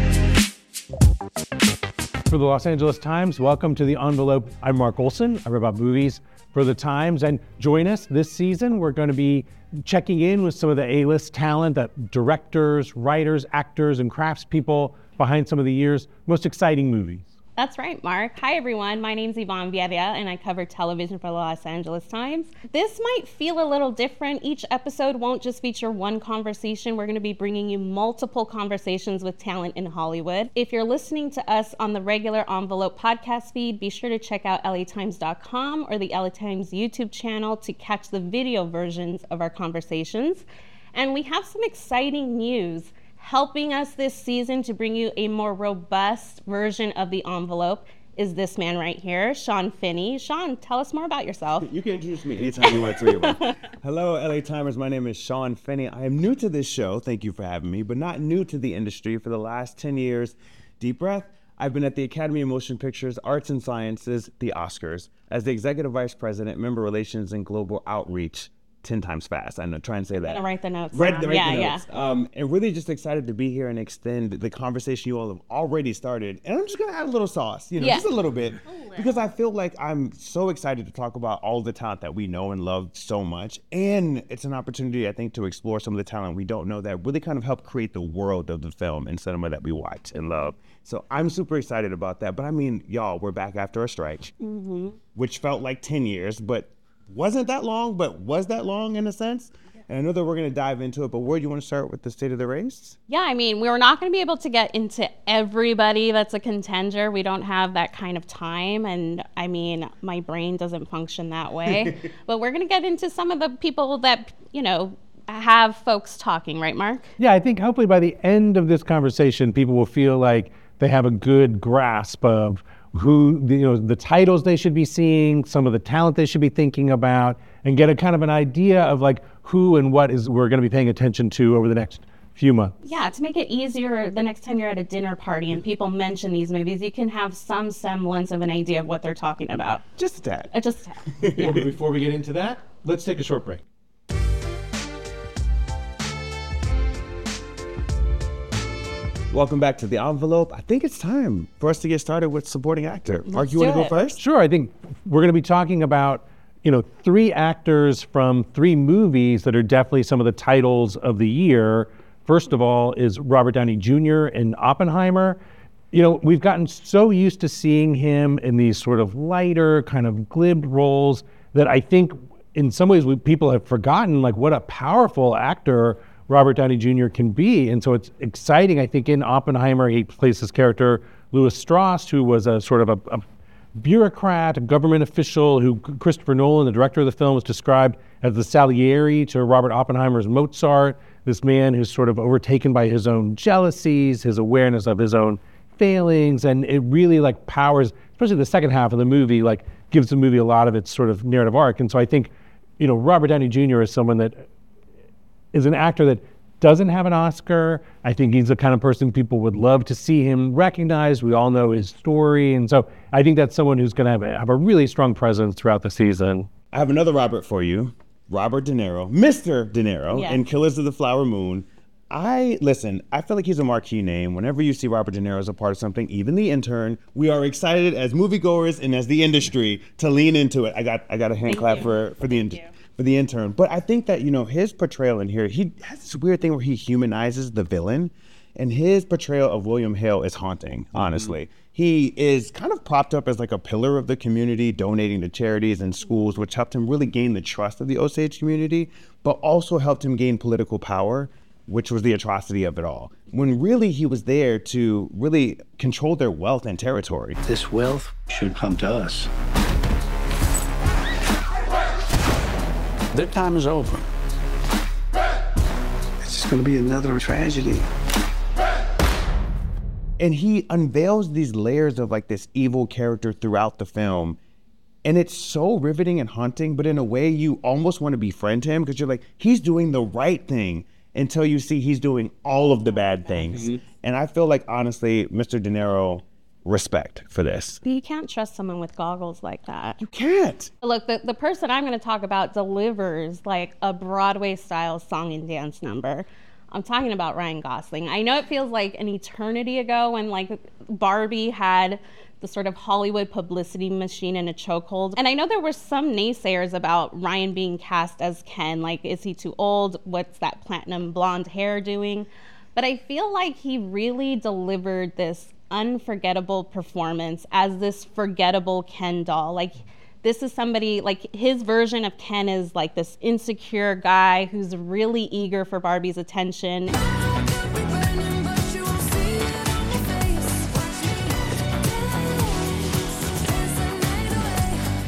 For the Los Angeles Times, welcome to the envelope. I'm Mark Olson. I write about movies for the Times. And join us this season. We're going to be checking in with some of the A list talent, that directors, writers, actors, and craftspeople behind some of the year's most exciting movies. That's right, Mark. Hi, everyone. My name's Yvonne Villarreal, and I cover television for the Los Angeles Times. This might feel a little different. Each episode won't just feature one conversation. We're going to be bringing you multiple conversations with talent in Hollywood. If you're listening to us on the regular Envelope podcast feed, be sure to check out latimes.com or the LA Times YouTube channel to catch the video versions of our conversations. And we have some exciting news helping us this season to bring you a more robust version of the envelope is this man right here, Shawn Finnie. Shawn, tell us more about yourself. You can introduce me anytime you want to. Hello, LA Timers. My name is Shawn Finnie. I am new to this show. Thank you for having me, but not new to the industry. For the last 10 years, deep breath, I've been at the Academy of Motion Pictures, Arts and Sciences, the Oscars, as the Executive Vice President, Member Relations, and Global Outreach 10 times fast. I'm trying to say that. I'm write the notes. Read, down. write yeah, the notes. yeah. Um, and really just excited to be here and extend the conversation you all have already started. And I'm just going to add a little sauce, you know, Yeah. just a little bit. Because I feel like I'm so excited to talk about all the talent that we know and love so much. And it's an opportunity, I think, to explore some of the talent we don't know that really kind of help create the world of the film and cinema that we watch and love. So I'm super excited about that. But I mean, y'all, we're back after a strike, which felt like 10 years, but wasn't that long, but was that long in a sense? And I know that we're going to dive into it, but where do you want to start with the state of the race? Yeah, I mean, we're not going to be able to get into everybody that's a contender. We don't have that kind of time. And I mean, my brain doesn't function that way. but we're going to get into some of the people that, you know, have folks talking, right, Mark? Yeah, I think hopefully by the end of this conversation, people will feel like they have a good grasp of who, you know, the titles they should be seeing, some of the talent they should be thinking about, and get a kind of an idea of like who and what is we're going to be paying attention to over the next few months. Yeah, to make it easier the next time you're at a dinner party and people mention these movies, you can have some semblance of an idea of what they're talking about. Just that. Uh, Just Well, but before we get into that, let's take a short break. Welcome back to the envelope. I think it's time for us to get started with supporting actor. Mark, you want to go first? Sure, I think we're going to be talking about, you know, three actors from three movies that are definitely some of the titles of the year. First of all is Robert Downey Jr. in Oppenheimer. You know, we've gotten so used to seeing him in these sort of lighter, kind of glib roles that I think in some ways we, people have forgotten like what a powerful actor Robert Downey Jr. can be. And so it's exciting. I think in Oppenheimer, he plays this character, Lewis Strauss, who was a sort of a, a bureaucrat, a government official who Christopher Nolan, the director of the film, has described as the Salieri to Robert Oppenheimer's Mozart. This man who's sort of overtaken by his own jealousies, his awareness of his own failings, and it really like powers, especially the second half of the movie, like gives the movie a lot of its sort of narrative arc. And so I think, you know, Robert Downey Jr. is someone that is an actor that doesn't have an Oscar. I think he's the kind of person people would love to see him recognized. We all know his story. And so I think that's someone who's going to have a, have a really strong presence throughout the season. I have another Robert for you. Robert De Niro, Mr. De Niro, Yeah. in Killers of the Flower Moon. I listen. I feel like he's a marquee name. Whenever you see Robert De Niro as a part of something, even The Intern, we are excited as moviegoers and as the industry to lean into it. I got I got a hand clap you. for for the in- for the intern. But I think that you know his portrayal in here, he has this weird thing where he humanizes the villain, and his portrayal of William Hale is haunting. Mm-hmm. Honestly, he is kind of propped up as like a pillar of the community, donating to charities and schools, which helped him really gain the trust of the Osage community, but also helped him gain political power. Which was the atrocity of it all. When really he was there to really control their wealth and territory. This wealth should come to us. Their time is over. It's just going to be another tragedy. and he unveils these layers of like this evil character throughout the film and it's so riveting and haunting but in a way you almost want to befriend him because you're like he's doing the right thing until you see he's doing all of the bad things mm-hmm. and i feel like honestly mr de niro respect for this. You can't trust someone with goggles like that. You can't. Look, the, the person I'm going to talk about delivers like a Broadway style song and dance number. I'm talking about Ryan Gosling. I know it feels like an eternity ago when like Barbie had the sort of Hollywood publicity machine in a chokehold. And I know there were some naysayers about Ryan being cast as Ken. Like, is he too old? What's that platinum blonde hair doing? But I feel like he really delivered this unforgettable performance as this forgettable Ken doll. Like, this is somebody like his version of Ken is like this insecure guy who's really eager for Barbie's attention.